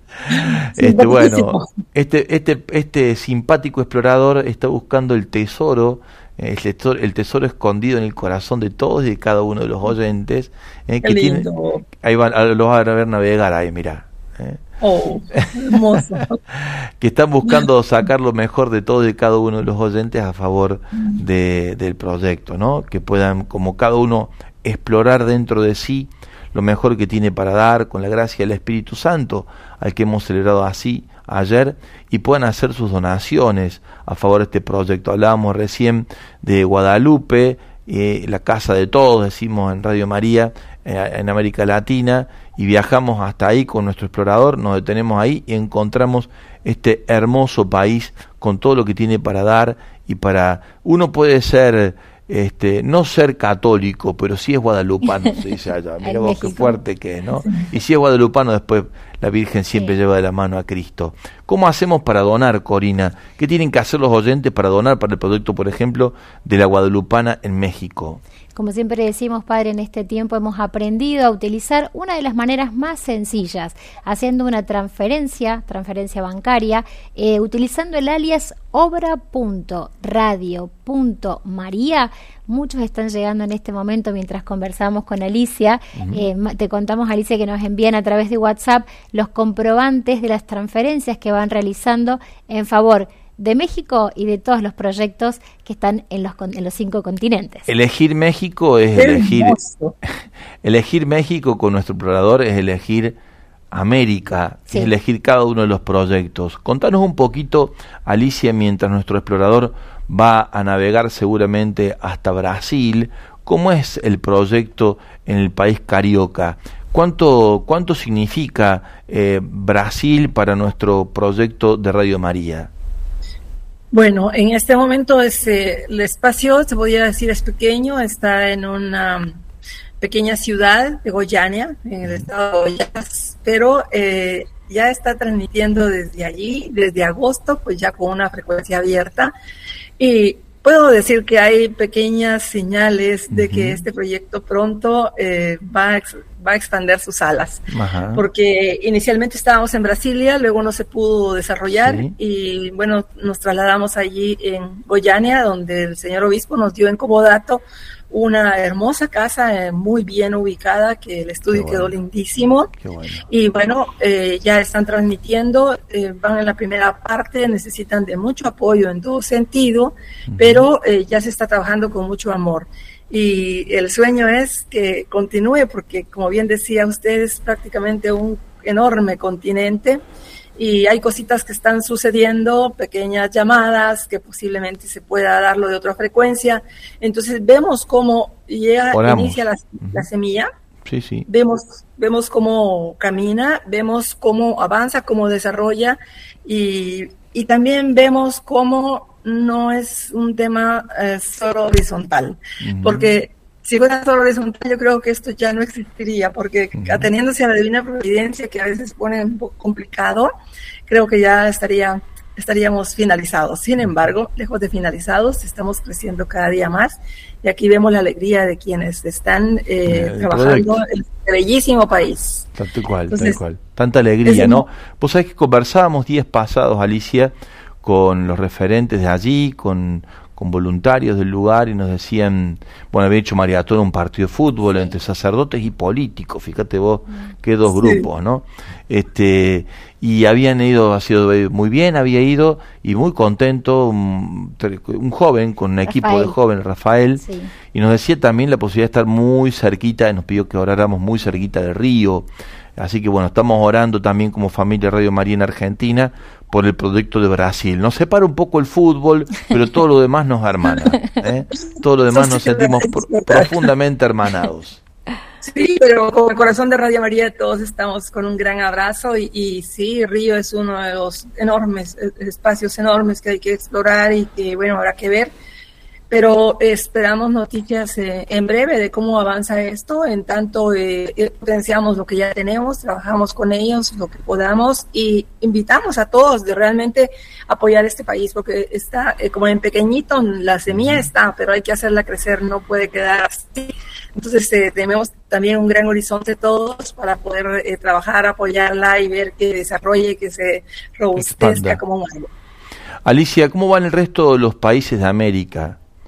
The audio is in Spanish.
este, bueno, este, este, este simpático explorador está buscando el tesoro, el tesoro, el tesoro escondido en el corazón de todos y de cada uno de los oyentes. Eh, que tiene, ahí van, los van a ver navegar ahí, mira. ¿Eh? Oh, hermoso. que están buscando sacar lo mejor de todo y cada uno de los oyentes a favor de, del proyecto, ¿no? Que puedan, como cada uno, explorar dentro de sí lo mejor que tiene para dar con la gracia del Espíritu Santo, al que hemos celebrado así ayer, y puedan hacer sus donaciones a favor de este proyecto. Hablábamos recién de Guadalupe, eh, la casa de todos, decimos en Radio María, en América Latina, y viajamos hasta ahí con nuestro explorador, nos detenemos ahí y encontramos este hermoso país con todo lo que tiene para dar y para uno puede ser este, no ser católico, pero sí es guadalupano, se dice allá. Mira vos qué fuerte que es, ¿no? Y si es guadalupano, después la Virgen siempre lleva de la mano a Cristo. ¿Cómo hacemos para donar, Corina? ¿Qué tienen que hacer los oyentes para donar para el proyecto, por ejemplo, de la guadalupana en México? Como siempre decimos, Padre, en este tiempo hemos aprendido a utilizar una de las maneras más sencillas, haciendo una transferencia, transferencia bancaria, eh, utilizando el alias obra.radio.maría. Muchos están llegando en este momento mientras conversamos con Alicia. Eh, te contamos, Alicia, que nos envían a través de WhatsApp los comprobantes de las transferencias que van realizando en favor de México y de todos los proyectos que están en los, en los cinco continentes. Elegir México es elegir, elegir México con nuestro explorador es elegir América, es elegir cada uno de los proyectos. Contanos un poquito, Alicia, mientras nuestro explorador va a navegar seguramente hasta Brasil, ¿cómo es el proyecto en el país carioca? ¿Cuánto, cuánto significa eh, Brasil para nuestro proyecto de Radio María? Bueno, en este momento ese, el espacio, se podría decir, es pequeño, está en una pequeña ciudad de Goiânia, en el estado de Goiás, pero eh, ya está transmitiendo desde allí, desde agosto, pues ya con una frecuencia abierta. Y puedo decir que hay pequeñas señales de que este proyecto pronto eh, va, a, va a expandir sus alas. Porque inicialmente estábamos en Brasilia, luego no se pudo desarrollar y bueno, nos trasladamos allí en Goiânia, donde el señor obispo nos dio en comodato una hermosa casa eh, muy bien ubicada, que el estudio quedó lindísimo. Y bueno, eh, ya están transmitiendo, eh, van en la primera parte, necesitan de mucho apoyo en todo sentido, pero ya se está trabajando con mucho amor. Y el sueño es que continúe, porque como bien decía usted, es prácticamente un enorme continente y hay cositas que están sucediendo, pequeñas llamadas, que posiblemente se pueda darlo de otra frecuencia. Entonces vemos cómo llega, inicia la, semilla, sí, sí. Vemos, vemos cómo camina, vemos cómo avanza, cómo desarrolla y, y también vemos cómo no es un tema eh, solo horizontal, porque si fuera solo horizontal, yo creo que esto ya no existiría, porque ateniéndose a la divina providencia, que a veces pone un poco complicado, creo que ya estaría estaríamos finalizados. Sin embargo, lejos de finalizados, estamos creciendo cada día más y aquí vemos la alegría de quienes están eh, trabajando en este bellísimo país. Tal cual, tal cual. Tanta alegría, ¿no? Pues sabés que conversábamos días pasados, Alicia, con los referentes de allí, con, con voluntarios del lugar y nos decían, bueno, había hecho maratón un partido de fútbol entre sacerdotes y políticos, fíjate vos mm. qué dos grupos, ¿no? Este, y habían ido, ha sido muy bien, había ido y muy contento, un, joven con un equipo de jóvenes, Rafael, y nos decía también la posibilidad de estar muy cerquita, nos pidió que oráramos muy cerquita del río, así que bueno, estamos orando también como familia Radio María en Argentina por el proyecto de Brasil. Nos separa un poco el fútbol, pero todo lo demás nos hermana. ¿eh? Todo lo demás nos sentimos profundamente hermanados. Sí, pero con el corazón de Radio María todos estamos con un gran abrazo y, y sí, Río es uno de los enormes eh, espacios enormes que hay que explorar y que, bueno, habrá que ver pero esperamos noticias eh, en breve de cómo avanza esto. En tanto, eh, eh, potenciamos lo que ya tenemos, trabajamos con ellos lo que podamos y invitamos a todos de realmente apoyar este país, porque está como en pequeñito, la semilla está, pero hay que hacerla crecer, no puede quedar así. Entonces, tenemos también un gran horizonte todos para poder trabajar, apoyarla y ver que desarrolle, que se robustezca como un Alicia, ¿cómo van el resto de los países de América?